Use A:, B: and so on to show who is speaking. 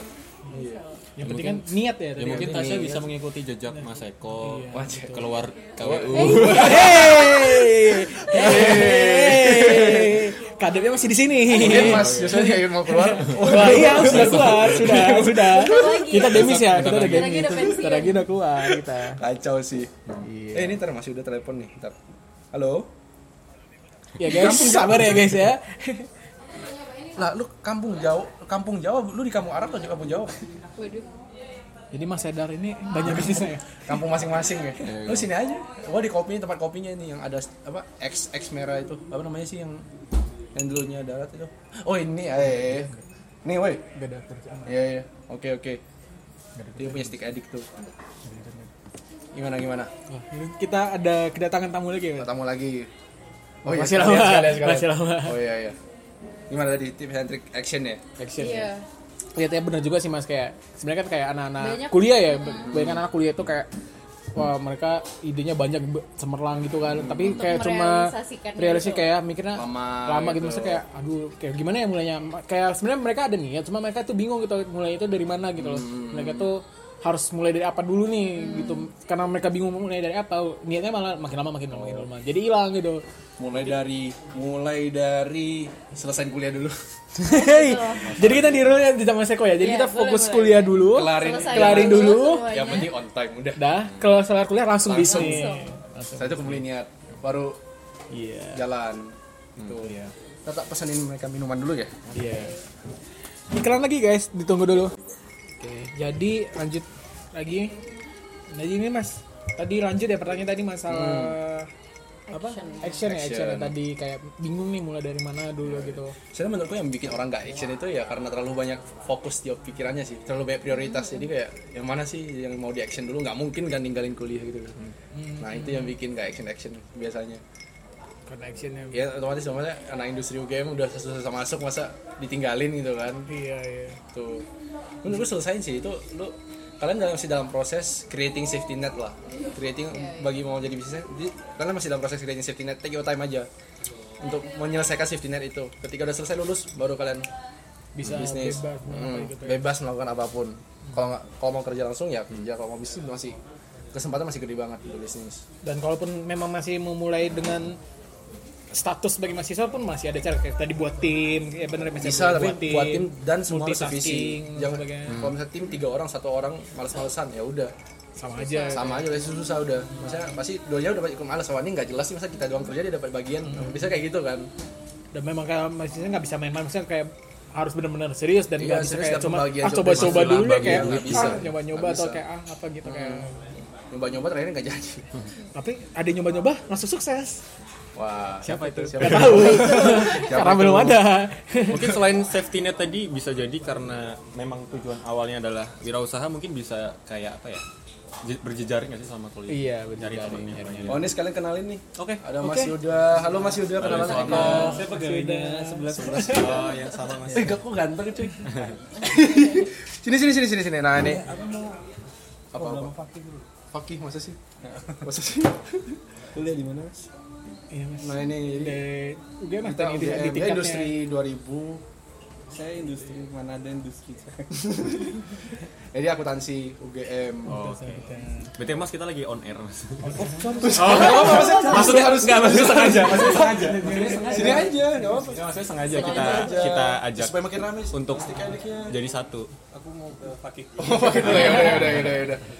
A: Iya.
B: Yang penting kan niat ya.
C: Ya mungkin Tasya bisa mengikuti jejak Mas Eko
A: Wajib.
C: keluar KWU.
B: Hey, hey, kadepnya masih di sini.
A: Mungkin Mas Yusuf ingin mau keluar.
B: Wah iya sudah keluar, sudah, sudah. Kita demis ya, kita udah demis. Bentar lagi udah keluar kita.
A: Kacau sih. Eh ini ntar masih udah telepon nih. Ntar. Halo.
B: Ya guys, sabar ya guys ya.
A: Lah lu kampung Jawa, kampung Jawa, lu di kampung Arab atau di kampung Jawa?
D: Waduh.
B: Jadi Mas Sedar ini banyak bisnisnya ya.
A: Kampung masing-masing ya. Lu sini aja. Gua di kopinya tempat kopinya ini yang ada apa X X merah itu. Apa namanya sih yang yang dulunya darat itu? Oh ini eh. Nih woi.
B: Gak ada kerjaan.
A: Iya iya. Oke oke. Dia punya stick addict tuh. Gimana gimana?
B: Wah, kita ada kedatangan tamu lagi ya.
A: Tamu lagi.
B: Masih
A: sekalian,
B: lama.
A: sekalian, sekalian.
B: Masih lama.
A: Oh iya iya. Gimana tadi tips and trick action ya?
B: Action.
D: Iya.
B: Iya, tapi benar juga sih Mas kayak sebenarnya kan kayak anak-anak kuliah ya, banyak anak kuliah itu kayak wah mereka idenya banyak cemerlang gitu kan, tapi
D: Untuk
B: kayak cuma realisasi
D: gitu.
B: kayak mikirnya
A: Lama
B: lama gitu,
A: gitu.
B: maksudnya kayak aduh kayak gimana ya mulainya kayak sebenarnya mereka ada niat cuma mereka tuh bingung gitu mulai itu dari mana gitu loh mereka tuh harus mulai dari apa dulu nih gitu. Karena mereka bingung mulai dari apa niatnya malah makin lama makin lama makin lama. Jadi hilang gitu.
A: Mulai dari mulai dari selesai kuliah dulu.
B: Jadi kita di rule di zaman seko ya. Jadi
D: Iya,
B: kita fokus
D: boleh.
B: kuliah dulu
A: kelarin
D: Selesai
B: kelarin
D: dulu
B: dulu.
D: semuanya.
A: yang penting on time udah.
B: Dah kalau setelah kuliah langsung,
A: Langsung.
B: bisnis.
A: Saya itu kembali niat baru
B: iya.
A: jalan tuh
B: iya.
A: Kita tak pesenin mereka minuman dulu ya?
B: Iya. Iklan lagi guys, ditunggu dulu. Oke, jadi lanjut lagi. Nah ini mas, tadi lanjut ya pertanyaan tadi masalah apa?
D: Action.
B: Action ya, action ya
A: Action.
B: tadi kayak bingung nih mulai dari mana dulu gitu.
A: Sebenarnya menurutku yang bikin orang gak action itu ya karena terlalu banyak fokus di pikirannya sih terlalu banyak prioritas jadi kayak yang mana sih yang mau di action dulu nggak mungkin kan ninggalin kuliah gitu nah itu yang bikin gak action action biasanya
B: Karena actionnya.
A: ya otomatis maksudnya anak industri UGM udah susah-susah masuk masa ditinggalin gitu kan?
B: Iya iya.
A: tuh. Menurut gue selesain sih itu lu kalian dalam masih dalam proses creating safety net lah. Creating bagi mau jadi bisnis jadi kalian masih dalam proses creating safety net take your time aja. Untuk menyelesaikan safety net itu. Ketika udah selesai lulus baru kalian
B: Bisa
A: bisnis.
B: bebas
A: Hmm,
B: apa gitu ya.
A: bebas melakukan apa pun. Kalau nggak kalau mau kerja langsung ya kerja. Kalau mau bisnis masih kesempatan masih gede banget untuk bisnis.
B: Dan kalaupun memang masih memulai dengan status sebagai mahasiswa pun masih ada cara. Kayak tadi buat tim, ya benar masih
A: bisa tapi buat tim dan semua harus
B: multitasking,
A: sevisi
B: dan
A: jangan
B: sebagainya.
A: kalau misalnya tim tiga orang satu orang males-malesan ya udah.
B: Sama aja.
A: sama aja udah susah udah. Maksudnya pasti dua udah ikut malas ini nggak jelas sih masa kita doang kerja dia dapat bagian. Bisa kayak gitu kan.
B: Dan memang kayak maksudnya nggak bisa main-main maksudnya kayak harus benar-benar serius dan
A: Iya,
B: nggak bisa
A: serius
B: kayak cuma ah
A: coba
B: coba-coba dulu ya kayak
A: nggak bisa.
B: ah, nyoba-nyoba atau
A: bisa.
B: kayak ah apa gitu kayak.
A: Nyoba-nyoba terakhir nggak jadi.
B: Tapi ada nyoba-nyoba langsung sukses
A: wah
C: Siapa itu?
B: nggak tahu. Karena
A: itu?
B: belum ada.
C: Mungkin selain safety net tadi bisa jadi karena memang tujuan awalnya adalah wirausaha mungkin bisa kayak apa ya? Je- berjejaring nggak sih sama kuliah?
B: Iya
C: temennya.
A: oh ini sekalian kenalin nih.
C: Oke.
A: Ada Mas Yuda. Halo Mas Yuda kenalan Eko
C: saya pegawainya sebelah sebelah oh yang sama mas
A: eh gak kok ganteng cuy? Sini sini sini sini sini. Nah ini. Apa apa Fakih masa sih? Masa sih?
E: Kuliah di mana, Mas?
B: Iya mas.
A: Nah ini jadi
B: Di- udah mas
A: kita
B: tadi di, di
A: UGM, ya,
B: tingkatnya
A: industri 2000
E: Saya industri mana ada industri.
A: jadi akuntansi UGM
C: oh, oke. berarti mas kita lagi on air mas.
A: Maksudnya harus
C: nggak maksudnya sengaja maksudnya sengaja.
A: sini aja nggak apa
C: maksudnya sengaja kita kita ajak
A: supaya makin ramai
C: untuk
A: adiknya
C: jadi satu.
E: Aku mau ke Fakih.
A: oh dulu. Ya udah udah udah udah